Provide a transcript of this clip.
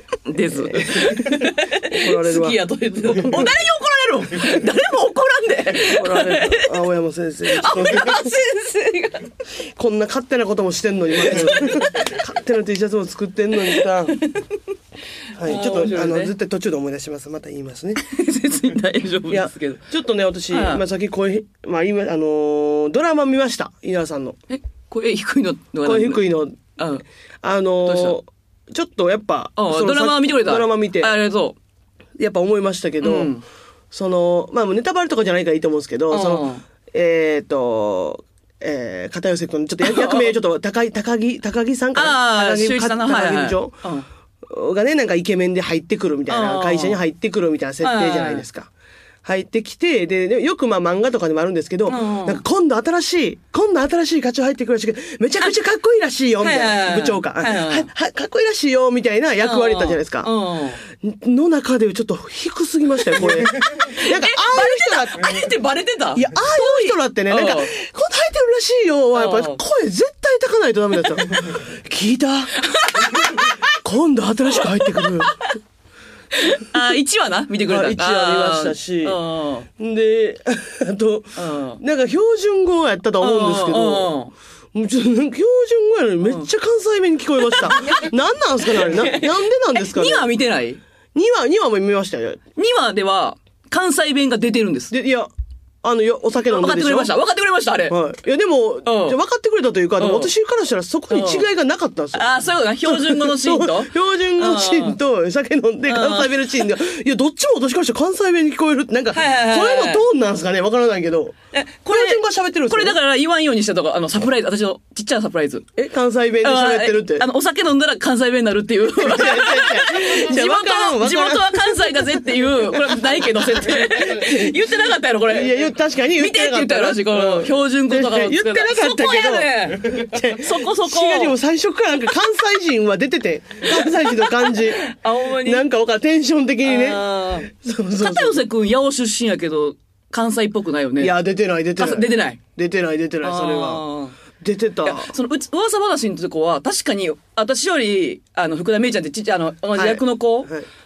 えー。です。ー怒られるわ好き。やと 言ってた。お誰に怒られるの誰も怒らんで。怒られるわ青山先生にちょっと先生が。こんな勝手なこともしてん のに勝手な T シャツも作ってんのにさはいちょっ面と白あいねの絶対途中で思い出しますまた言いますね別に大丈夫いでやすけど。ちょっとね私、はいまあ、さっき声まあ今あのードラマ見ました稲田さんのえ、声低いのの声低いのの。うん。あのーどうちょっとやっぱあそのドラマは見てくれたドラマ見てあありがとやっぱ思いましたけど、うんそのまあネタバレとかじゃないからいいと思うんですけど、うんそのえっ、と。えー、 片寄君ちょっとや役名ちょっと高木高木高木さんかなあー高木周一さんのはいはい高木部長うんがね、なんかイケメンで入ってくるみたいあな、ー会社に入ってくるみたいな設定じゃないですか。入ってきて、で、でよくまあ漫画とかでもあるんですけど、んなんか今度新しい、今度新しい課長入ってくるらしいけど、めちゃくちゃかっこいいらしいよ、みたはいはいいはな、い部長が。はいはいははかっこいいらしいよ、みたいな役割だったじゃないですか。うんの中でちょっと低すぎましたよ、こ れ。なんか、ああいう人だ兄ってバレてたいや、ああいう人だってね、うんなんか、こう入ってるらしいよは、やっぱうんり声絶対高ないとダメだ った。聞いた今度新しく入ってくる。あ、1話な見てくれた。あ一話見ましたしうんうんで、あと、うなんか標準語やったと思うんですけど、うんうんもうちょっと標準語やのにめっちゃ関西弁に聞こえました。なんなんすかねあれな、なんでなんですかね2話見てない ?2 ?2 話、2話も見ましたよ。話では、関西弁が出てるんです。で、いや、あの、よお酒飲んで分かっでてくしれょました。分かってくれました、あれ。はい。いや、でも、じゃあ分かってくれたというか、でもうん私からしたらそこに違いがなかったんですよ。ああ、そういうことな。標準語のシーンそとう。標準語のシーンと酒飲んで関西弁のシーンが、いや、どっちも私からしたら関西弁に聞こえるって、なんか、そはいはいはいはいれのトーンなんですかねわからないけど。えこれ標準語喋ってるんですよこれだから言わんようにしたとか、あの、サプライズ、私のちっちゃなサプライズ。え、関西弁で喋ってるって。あの、お酒飲んだら関西弁になる っていう。地元いやいやいやいやわからんわ は、地からん元は関西だぜっていう、これはないけど設 定。言ってなかったやろ、これ。いや言う確かに言っ見てっててなか言っったたよやろ、私、この標準語とかの言ってなかったけどそこやねん。そこそこ。違う、でも最初からなんか関西人は出てて、関西人の感 じ。あ、ほんまに。なんかわからん、テンション的にね。あーそうそうそう片寄くん、八尾出身やけど、関西っぽくないよね。いや、出てない、出てな関い。西出てない。出てない、出てない、それは。あー。出てたい。やそのうち噂話のとこは確かに私よりあの福田芽衣ちゃんってちっちゃいあの同じ役の子はいはい